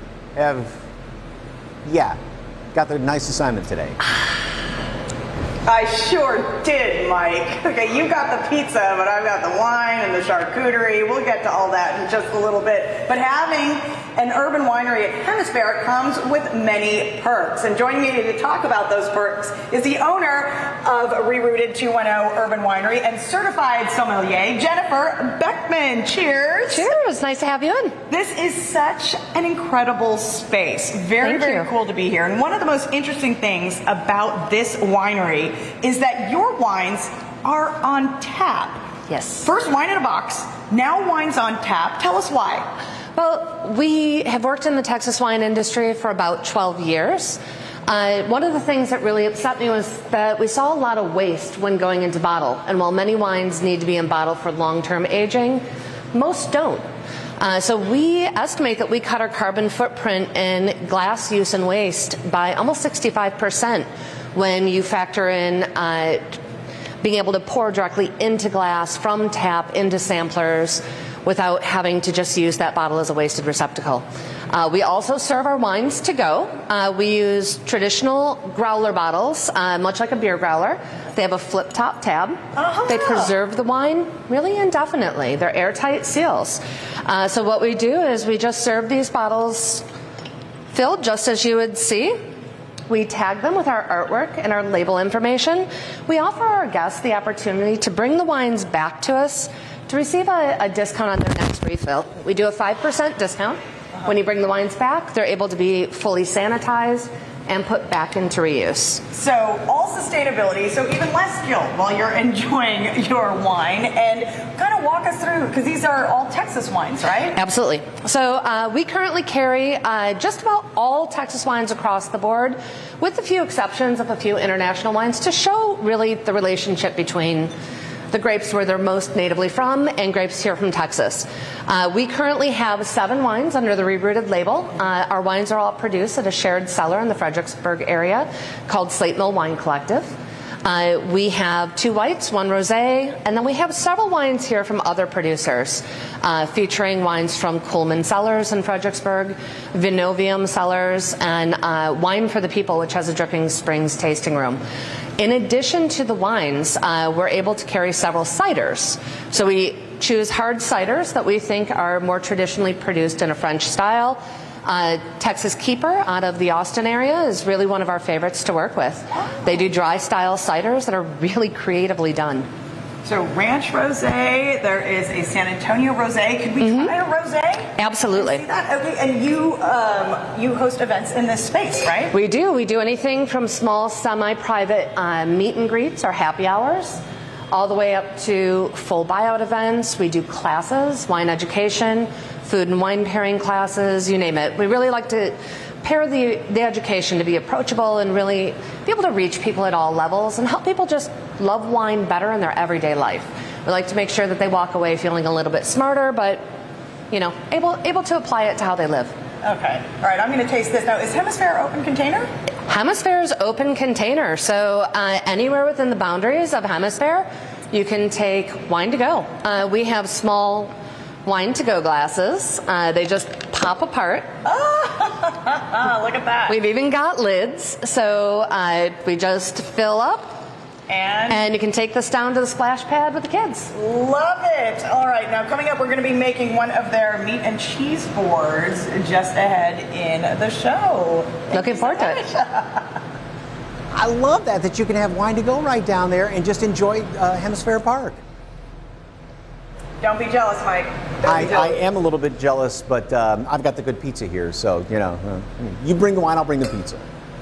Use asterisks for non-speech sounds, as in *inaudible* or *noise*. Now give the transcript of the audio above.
have, yeah, got the nice assignment today. I sure did, Mike. Okay, you got the pizza, but I've got the wine and the charcuterie. We'll get to all that in just a little bit. But having an urban winery at Hemisfair comes with many perks. And joining me to talk about those perks is the owner of Rerooted 210 Urban Winery and certified sommelier, Jennifer Beckman. Cheers. Cheers. Nice to have you in. This is such an incredible space. Very, Thank very you. cool to be here. And one of the most interesting things about this winery is that your wines are on tap. Yes. First wine in a box, now wines on tap. Tell us why. Well, we have worked in the Texas wine industry for about 12 years. Uh, one of the things that really upset me was that we saw a lot of waste when going into bottle. And while many wines need to be in bottle for long term aging, most don't. Uh, so we estimate that we cut our carbon footprint in glass use and waste by almost 65% when you factor in uh, being able to pour directly into glass from tap into samplers without having to just use that bottle as a wasted receptacle. Uh, we also serve our wines to go. Uh, we use traditional growler bottles, uh, much like a beer growler. They have a flip top tab. Uh-huh. They preserve the wine really indefinitely. They're airtight seals. Uh, so what we do is we just serve these bottles filled just as you would see. We tag them with our artwork and our label information. We offer our guests the opportunity to bring the wines back to us to receive a, a discount on their next refill. We do a 5% discount. When you bring the wines back, they're able to be fully sanitized and put back into reuse. So, all sustainability, so even less guilt while you're *laughs* enjoying your wine. And kind of walk us through, because these are all Texas wines, right? Absolutely. So uh, we currently carry uh, just about all Texas wines across the board, with a few exceptions of a few international wines to show really the relationship between the grapes where they're most natively from and grapes here from Texas. Uh, we currently have seven wines under the Rerooted label. Uh, our wines are all produced at a shared cellar in the Fredericksburg area called Slate Mill Wine Collective. Uh, we have two whites, one rosé, and then we have several wines here from other producers, uh, featuring wines from Kuhlman Cellars in Fredericksburg, Vinovium Cellars, and uh, Wine for the People, which has a Dripping Springs tasting room. In addition to the wines, uh, we're able to carry several ciders. So we choose hard ciders that we think are more traditionally produced in a French style. Uh, Texas Keeper out of the Austin area is really one of our favorites to work with. They do dry style ciders that are really creatively done. So, Ranch Rosé, there is a San Antonio Rosé. Could we try a rosé? Absolutely. See that? Okay, and you um, you host events in this space, right? We do. We do anything from small, semi-private uh, meet and greets or happy hours, all the way up to full buyout events. We do classes, wine education, food and wine pairing classes, you name it. We really like to pair the, the education to be approachable and really be able to reach people at all levels and help people just love wine better in their everyday life. We like to make sure that they walk away feeling a little bit smarter, but you know, able able to apply it to how they live. Okay. All right, I'm going to taste this. Now, is Hemisfair open container? Hemisfair's open container, so uh, anywhere within the boundaries of Hemisfair, you can take wine to go. Uh, we have small wine to go glasses. Uh, they just pop apart. Ah, look at that. We've even got lids, so uh, we just fill up, and, and you can take this down to the splash pad with the kids. love it. All right, now coming up, we're going to be making one of their meat and cheese boards just ahead in the show. Thank Looking you so forward to it. *laughs* I love that, that you can have wine to go right down there and just enjoy uh, Hemisfair Park. Don't be jealous, Mike. I, I am a little bit jealous, but um, I've got the good pizza here, so, you know, uh, you bring the wine, I'll bring the pizza.